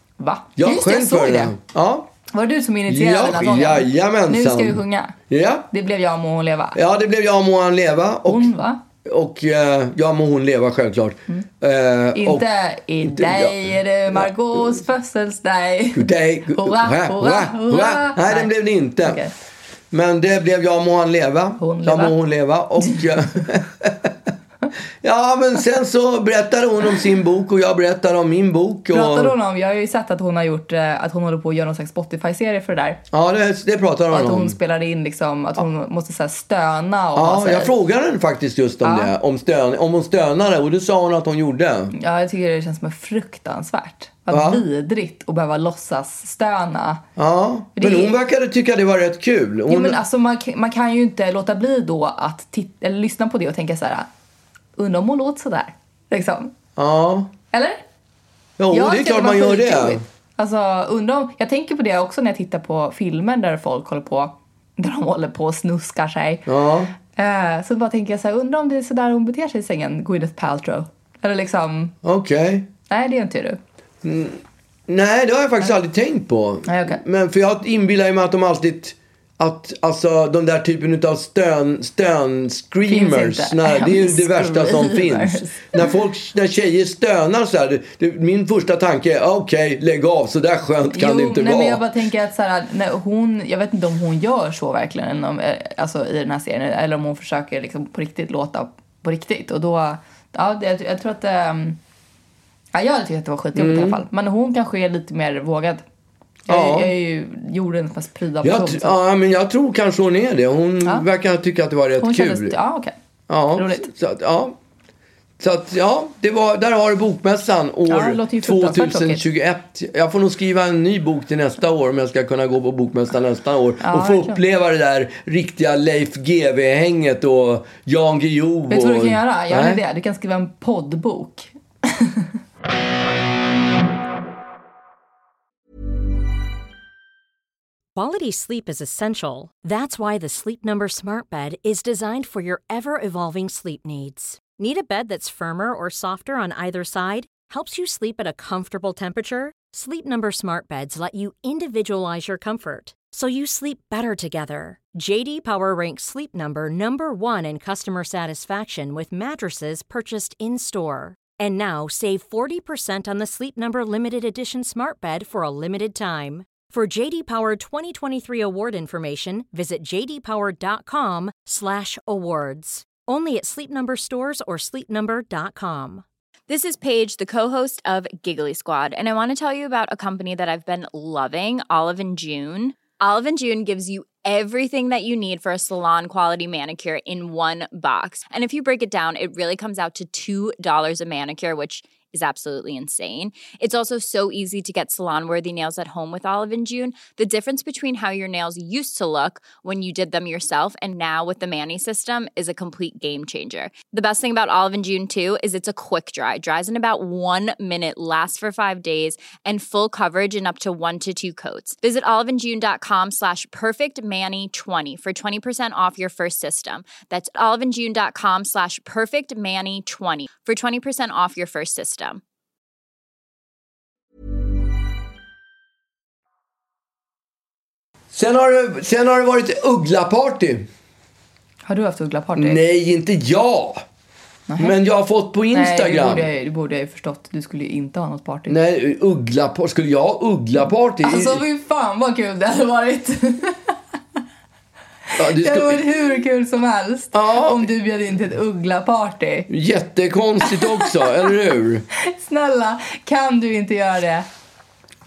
Va? Jag Just det, sjöng såg för det. henne. Ja. Var det du som initierade Ja, den här sången? jajamensan. Nu ska vi sjunga. Ja. Det blev jag, må hon leva. ja, det blev jag må han leva. Och, Hon, va? och eh, jag må hon leva självklart. Eh, och- Inte i Inte- dig är det Margaux födelsedag. Today, Hurra, hurra, hurra. Nej, den blev det inte. Okej. Men det blev Jag må han leva. Hon jag leva. må hon leva. Och, jag- ja, men sen så berättade hon om sin bok och jag berättade om min bok. Och, Pratade hon om, jag har ju sett att hon har gjort, eh, att hon håller på att göra någon slags Spotify-serie för det där. Ja, det, det pratade Och hon att hon om. spelade in liksom, att hon måste så här stöna och ha så Ja, här- jag frågade henne faktiskt just om Ja. det. Om, stön, om hon stönade och det sa hon att hon gjorde. Ja, jag tycker det känns som är fruktansvärt. Vad Va? vidrigt att behöva låtsas stöna. Ja, Det men är- hon verkade tycka det var rätt kul. Hon, Jo, men alltså man, kan- man kan ju inte låta bli då att tit- eller lyssna på det och tänka så här, undrar om hon låter så där. Liksom. Ja, Eller? jo, Jag det är tycker klart alltså, var man gör det. skitjobbigt. Alltså, undrar om, jag tänker på det också när jag tittar på filmer där folk håller på, där de håller på och snuskar sig. Ja. Eh, så bara tänker jag så här, undrar om det är så där hon beter sig i sängen, Gwyneth Paltrow. Eller liksom, Okej. nej det är inte du. Nej, det har jag faktiskt aldrig tänkt på. Nej, okej. Men för jag inbillar mig att de alltid att alltså den där typen av stön, stön Finns screamers, inte. nej, det är ju det värsta som Screamers. finns. När, folk, när tjejer stönar så här, det, det, min första tanke är okej, lägg av, så där skönt kan det inte nej, vara. Men jag bara tänker att så här, när hon, jag vet inte om hon gör så verkligen eller om, eh, alltså, i den här serien eller om hon försöker liksom, på riktigt låta på riktigt. Och då, ja, det, jag, jag tror att ehm, ja, jag hade tyckt att det var skitjobbigt i alla fall. Men hon kanske är lite mer vågad. Jag, är- Mm. Ja. jag är ju jordens mest pryda person. Jag, tr- så- ja, men jag tror kanske hon är det. Hon Ja. verkar tycka att det var rätt hon kul. kändes, ja okej. Ja, Roligt. Så, att, ja. Så att, ja, det var, där har du bokmässan år Ja, det låter ju fruktansvärt 2021. Jag får nog skriva en ny bok till nästa år om jag ska kunna gå på bokmässan nästa år. Ja, och få verkligen. uppleva det där riktiga Leif GW-hänget och Jan Guillou. Vet du vad du och- kan göra? Gör Nej. en idé. Du kan skriva en poddbok. Quality sleep is essential. That's why the Sleep Number Smart Bed is designed for your ever evolving sleep needs. Need a bed that's firmer or softer on either side? Helps you sleep at a comfortable temperature? Sleep Number Smart Beds let you individualize your comfort so you sleep better together. JD Power ranks Sleep Number number 1 in customer satisfaction with mattresses purchased in-store. And now save 40% on the Sleep Number limited edition Smart Bed for a limited time. For JD Power 2023 award information, visit jdpower.com/awards. Only at Sleep Number stores or sleepnumber.com. This is Paige, the co-host of Giggly Squad, and I want to tell you about a company that I've been loving, Olive and June. Olive and June gives you everything that you need for a salon quality manicure in one box. And if you break it down, it really comes out to $2 a manicure, which is absolutely insane. It's also so easy to get salon-worthy nails at home with Olive and June. The difference between how your nails used to look when you did them yourself and now with the Manny system is a complete game changer. The best thing about Olive and June too is it's a quick dry. It dries in about 1 minute, lasts for 5 days and full coverage in up to 1 to 2 coats. Visit oliveandjune.com slash perfectmanny20 for 20% off your first system. That's oliveandjune.com slash perfectmanny20 for 20% off your first system. Sen, har det, sen har det varit Uggla-party. Har du haft ugglaparty? Nej, inte jag. Nähä. Men jag har fått på Nej, det Instagram. borde, jag, ju- det borde jag ju förstått. Du skulle ju inte ha något party. Nej, uggla Skulle jag ha Uggla-party? Alltså fy fan vad kul det hade varit. Ja, du Det hade ska- varit hur kul som helst Ja. om du bjöd in till ett uggla-party. Jättekonstigt också, eller hur? Snälla, kan du inte göra det?